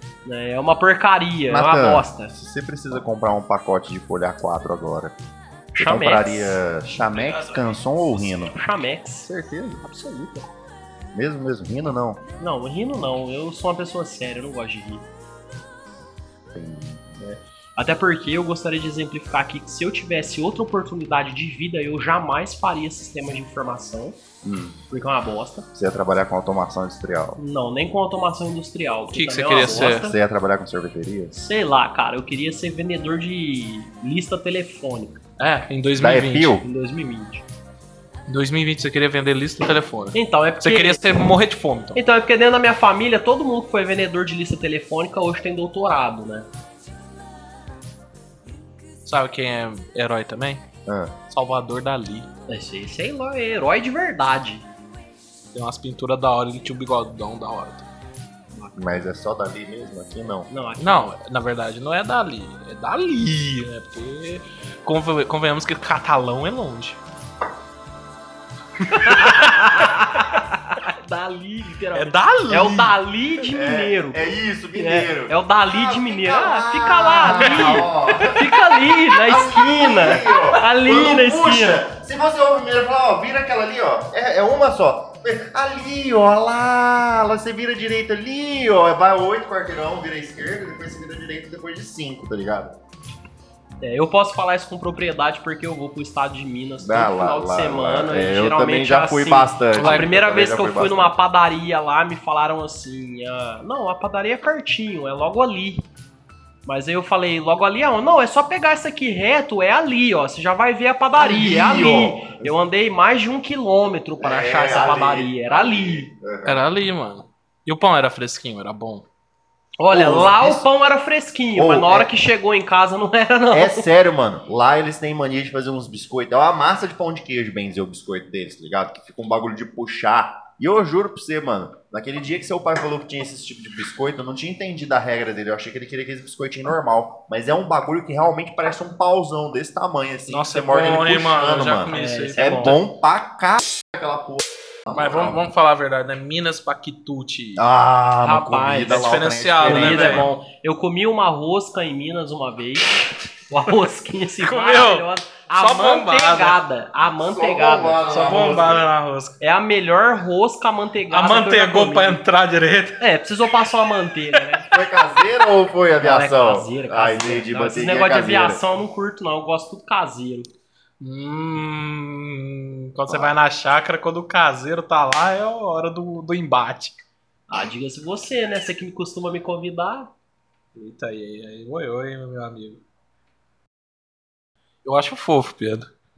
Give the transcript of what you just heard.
É é uma porcaria, é Natan, uma bosta. Se você precisa comprar um pacote de folha 4 agora, você Chamex. compraria Chamex, Canson ou Rino? Chamex. Certeza. Absoluta. Mesmo, mesmo. Rino não. Não, rindo não. Eu sou uma pessoa séria, eu não gosto de rir. Tem- Até porque eu gostaria de exemplificar aqui que se eu tivesse outra oportunidade de vida, eu jamais faria sistema de informação, Hum, porque é uma bosta. Você ia trabalhar com automação industrial. Não, nem com automação industrial. Que que você também é uma queria bosta. Você ia trabalhar com sorveteria? Sei lá, cara, eu queria ser vendedor de lista telefônica É, em Da 2020. Epil? em 2020. Em 2020 você queria vender lista e telefone. Então é porque Você queria ser, morrer de fome, então. Então é porque dentro da minha família todo mundo que foi vendedor de lista telefônica hoje tem doutorado, né? Sabe quem é herói também? Ah, Salvador Dali. Esse, esse aí lá é herói de verdade. Tem umas pinturas da hora, ele tinha um bigodão da hora. mas é só dali mesmo? Aqui não. Não, aqui- Não, na verdade não é Dali. É Dali, né? Porque conven- convenhamos que catalão é longe. Dali, É literalmente. dali. É o Dali de Mineiro. É, é isso, mineiro. É, é o Dali Ah, de Mineiro. Ah, fica lá, ali. ó. Fica ali, na esquina. Ali na Quando esquina. puxa, se você ouve primeiro falar, ó, vira aquela ali, ó. É, é uma só. Ali, ó, lá, lá você vira direita ali, ó. Vai oito quarteirão, vira esquerda, depois você vira direita depois de cinco, tá ligado? É, eu posso falar isso com propriedade porque eu vou pro estado de Minas todo Ah, lá, final de lá, semana. lá. e É, eu geralmente também já é fui assim. bastante. A primeira Eu também vez já que eu fui fui bastante. numa padaria lá, me falaram assim: ah, não, a padaria é pertinho, é logo ali. Mas aí eu falei, logo ali aonde? Não, é só pegar essa aqui reto, é ali, ó. Você já vai ver a padaria, Ali, é ali. Eu andei mais de um quilômetro para É, achar essa ali. padaria, era ali. Era ali, mano. E o pão era fresquinho, era bom. Olha, Ô, lá isso- o pão era fresquinho, Ô, mas na hora é- que chegou em casa não era, não. É sério, mano. Lá eles têm mania de fazer uns biscoitos. É uma massa de pão de queijo, bem dizer, o biscoito deles, tá ligado? Que fica um bagulho de puxar. E eu juro pra você, mano, naquele dia que seu pai falou que tinha esse tipo de biscoito, eu não tinha entendido a regra dele. Eu achei que ele queria aquele biscoitinho normal. Mas é um bagulho que realmente parece um pauzão desse tamanho, assim. que Nossa, você é morde bom, ele hein, mano. Eu puxando, já mano. comi É, isso aí. isso É bom. bom pra caralho aquela porra. Mas vamos, vamos falar a verdade, né? Minas Paquitute. Ah, uma Rapaz, comida é lá, o trem diferenciado, né, diferente, Comida é velho? bom. Eu comi uma rosca em Minas uma vez. Uma rosquinha assim Comeu? maravilhosa. A Só bombada. manteigada. A manteigada. bombada. Só né? bombada na rosca. É a melhor rosca amanteigada. A mantegou pra entrar direito. entrar. É, precisou passar uma manteiga, né? Foi caseira ou foi aviação? Não, é caseira, caseira. Ai, gente, Não, Esse manteiguinha negócio de é caseira. aviação eu não curto, não. Eu gosto tudo caseiro. Hum, quando você vai na chácara, quando o caseiro tá lá, é a hora do, do embate. Ah, diga-se você, né? Você que me costuma me convidar. Eita, aí, aí, oi, oi, meu amigo. Eu acho fofo, Pedro.